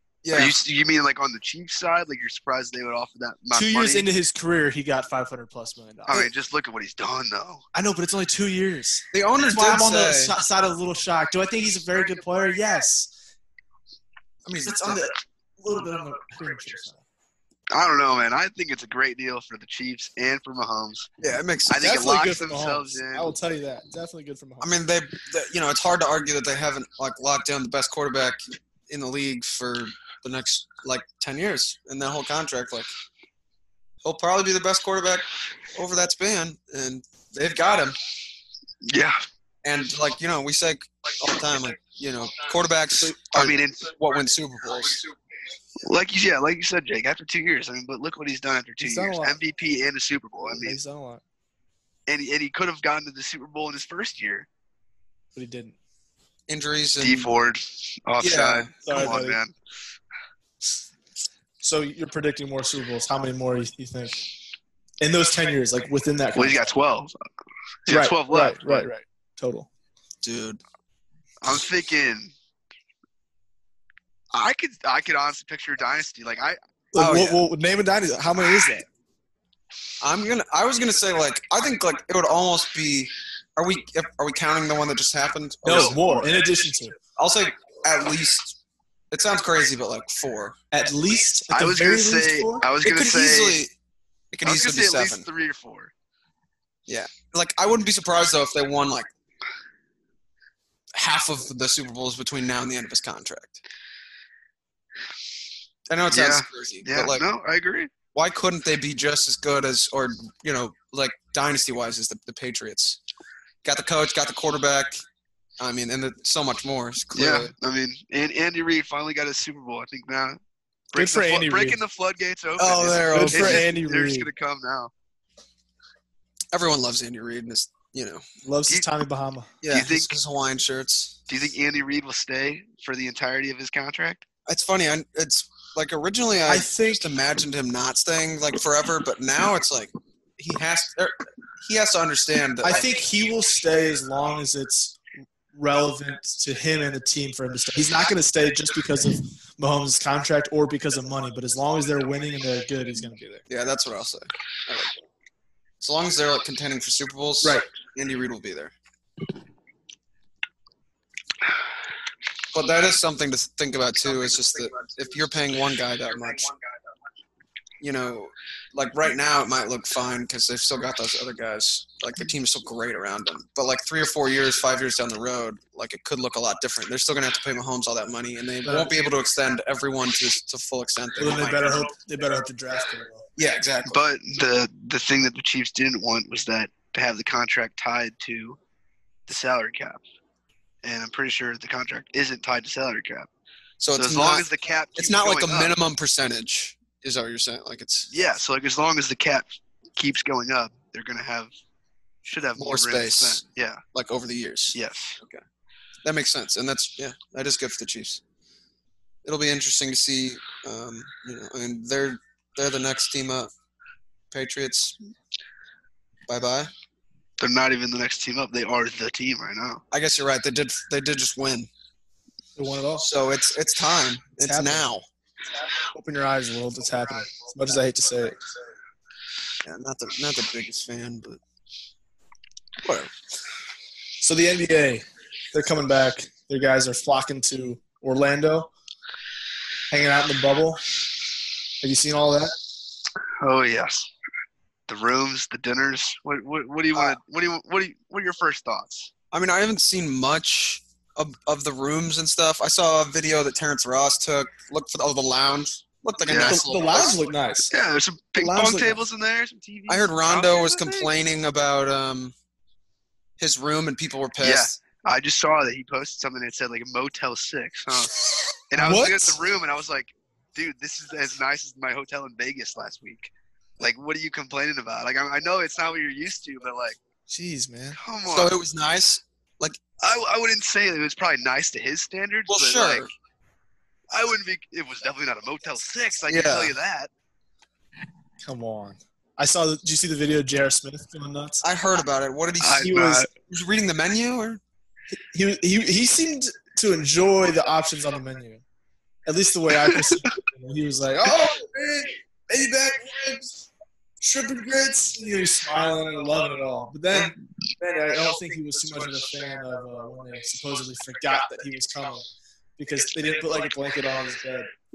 Yeah, Are you you mean like on the Chiefs side? Like you're surprised they would offer that amount Two of years money? into his career, he got 500 plus million dollars. I mean, just look at what he's done though. I know, but it's only two years. the owner That's did why I'm on the say. so- side of a little shock. Do I think he's a very good player? Yes. I mean, It's on the a little bit on the premature side. I don't know, man. I think it's a great deal for the Chiefs and for Mahomes. yeah, it makes. I Sense. think it Definitely locks good for themselves Mahomes. in. I will tell you that. Definitely good for Mahomes. I mean, they, they, you know, it's hard to argue that they haven't like locked down the best quarterback in the league for the next like ten years and that whole contract. Like, he'll probably be the best quarterback over that span, and they've got him. Yeah, And like, you know, we say all the time, like, you know, quarterbacks are I mean, and what win Super Bowls. like you, yeah, like you said, Jake. After two years, I mean, but look what he's done after two He's done a years: lot. MVP and a Super Bowl. I mean, he's done a lot, and he, and he could have gotten to the Super Bowl in his first year. but he didn't. Injuries D and Ford, yeah, offside. Sorry, Come on, buddy. man. So you're predicting more Super Bowls. How many more do you think? In those 10 years, like within that. Well, he's got twelve. He's got Right, twelve right, left. Right, right, Total. dude. I'm thinking. I could, I could honestly picture a dynasty. Like I, Like, Oh, we'll- yeah. we'll, name a dynasty. How many is that? I'm gonna. I was gonna say like, I think like it would almost be. Are we are we counting the one that just happened? Or is No, it- more. In addition to I'll say at least. It sounds crazy, but like four. at least. At I the was very gonna least say, uh, four? I was It gonna could say, easily. It could I was easily be gonna say at seven. least three or four. Like I wouldn't be surprised though if they won like half of the Super Bowls between now and the end of his contract. I know it sounds Yeah. crazy, Yeah, but like, no, I agree. why couldn't they be just as good as, or you know, like dynasty wise as the, the Patriots? Got the coach, got the quarterback. I mean, and the, so much more. it's Yeah, clearly. I mean, and Andy Reid finally got his Super Bowl. I think now breaking for the, flo- Andy Reid. breaking the floodgates open. Oh, It's- they're Good over. it's for just- Andy They're just Reid. gonna come now. Everyone loves Andy Reid, and it's you know, Loves You- his Tommy Bahama. yeah, his- think- his Hawaiian shirts. Do you think Andy Reid will stay for the entirety of his contract? It's funny. I, it's like originally I, I think just imagined him not staying like forever, but now it's like he has er, he has to understand that. I like, think he will stay as long as it's relevant to him and the team for him to stay. He's not going to stay just because of Mahomes' contract or because of money, but as long as they're winning and they're good, he's going to be there. yeah, that's what I'll say. I like that. As long as they're like contending for Super Bowls, Right. Andy Reid will be there. But that is something to think about too. Is just that if you're paying one guy that much, you know, like right now it might look fine because they've still got those other guys. Like the team is still great around them. But like three or four years, five years down the road, like it could look a lot different. They're still gonna have to pay Mahomes all that money, and they won't be able to extend everyone to to full extent. They Well, then they might. better hope they better hope the draft pretty well. Yeah, exactly. But the the thing that the Chiefs didn't want was that to have the contract tied to the salary cap, and I'm pretty sure the contract isn't tied to salary cap. so So it's as not, long as the cap, it's keeps not like a going up- minimum percentage. Is that what you're saying? Like it's Yeah, so like as long as the cap keeps going up, they're gonna have should have more, More room to space. spend. Yeah. like over the years. Yes. That makes sense, and that's yeah, that is good for the Chiefs. It'll be interesting to see. Um, you know, I mean, they're they're the next team up. Patriots. Bye bye. They're not even the next team up. They are the team right now. I guess you're right. They did they did just win, They won it all. so it's it's time. It's, happening. now. Open your eyes, world. It's happening. As much as I hate to say it, Yeah, not the not the biggest fan, but whatever. So the NBA, they're coming back. Their guys are flocking to Orlando, hanging out in the bubble. Have you seen all that? Oh yes, the rooms, the dinners. What what, what do you Uh, want? what do you what do you, what are your first thoughts? I mean, I haven't seen much of, of the rooms and stuff. I saw a video that Terrence Ross took. Looked for the, oh, the lounge. Looked like a Yeah. nice The little lounge look nice. Yeah, there's some ping Lounge pong look- tables in there, some TVs. I heard Rondo couches, was I think. complaining about um his room and people were Yeah. pissed. I just saw that he posted something that said like Motel Six, huh? And I was What? looking at the room and I was like, dude, this is as nice as my hotel in Vegas last week. Like, what are you complaining about? Like, I, I know it's not what you're used to, but like, Jeez, man. come on. So it was nice. I, I wouldn't say it was probably nice to his standards. Well, but sure. Like, I wouldn't be. It was definitely not a Motel Six. I can Yeah. tell you that. Come on. I saw. The, did you see the video? of J.R. Smith going nuts. I heard about it. What did he I- see? He was. Was he reading the menu or He he he seemed to enjoy the options on the menu. At least the way I perceived it. He was like, "Oh man, baby back ribs, shrimp and grits." And he was smiling and loving it all. But then, then I don't think he was too much of a fan of uh, when they supposedly forgot that he was coming because they didn't put like a blanket on his bed.